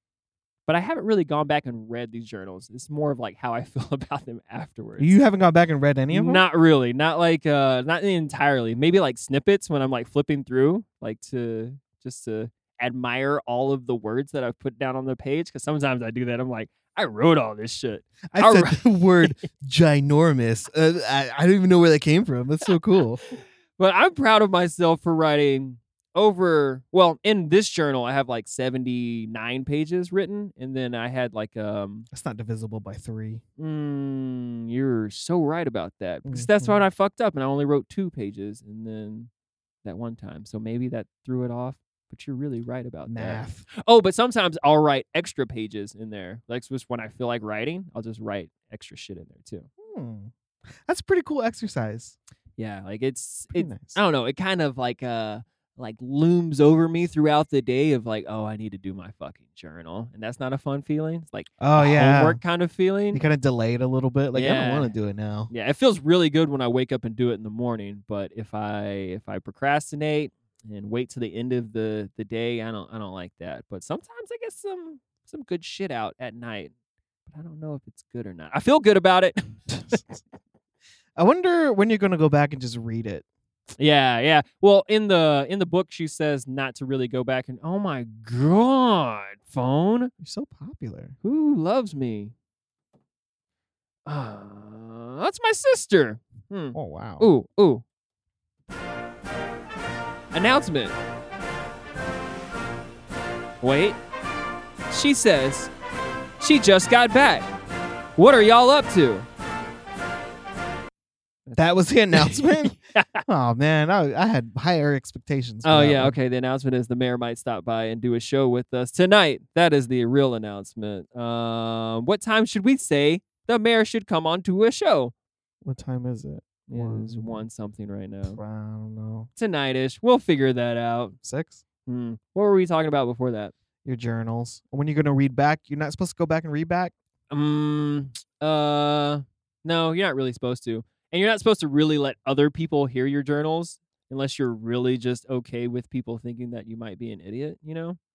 But I haven't really gone back and read these journals. It's more of like how I feel about them afterwards. You haven't gone back and read any of them? Not really. Not like uh not entirely. Maybe like snippets when I'm like flipping through, like to just to admire all of the words that I've put down on the page. Cause sometimes I do that. I'm like, I wrote all this shit. I All said right. the word ginormous. Uh, I, I don't even know where that came from. That's so cool. But I'm proud of myself for writing over well, in this journal I have like seventy nine pages written. And then I had like um That's not divisible by three. Mm, you're so right about that. Because that's when Mhm. I fucked up and I only wrote two pages and then that one time. So maybe that threw it off. But you're really right about Math. that. Oh, but sometimes I'll write extra pages in there. Like just when I feel like writing, I'll just write extra shit in there too. Hmm. That's a pretty cool exercise. Yeah, like it's Pretty it, nice. I don't know, it kind of like uh like looms over me throughout the day of like, oh, I need to do my fucking journal. And that's not a fun feeling. It's like Oh a yeah, homework kind of feeling. you kind of delayed a little bit. Like I Yeah. don't want to do it now. Yeah, it feels really good when I wake up and do it in the morning, but if I if I procrastinate and wait till the end of the the day, I don't I don't like that. But sometimes I get some some good shit out at night. But I don't know if it's good or not. I feel good about it. I wonder when you're gonna go back and just read it. yeah, yeah. Well, in the in the book she says not to really go back and oh my god, phone, You're so popular. who loves me? Uh, that's my sister. Hmm. Oh wow. Ooh, ooh. Announcement. Wait. She says, she just got back. What are y'all up to? That was the announcement. oh man, I, I had higher expectations. for Oh, that yeah. one. Okay. The announcement is the mayor might stop by and do a show with us tonight. That is the real announcement. Um, what time should we say the mayor should come on to a show? What time is it? It is One. one something Mm. right I now. don't know. Tonightish. We'll figure that out. Six. Hmm. What were we talking about before that? Your journals. When you're gonna read back, you're not supposed to go back and read back. Um. Uh. No, you're not really supposed to, and you're not supposed to really let other people hear your journals unless you're really just okay with people thinking that you might be an idiot. You know,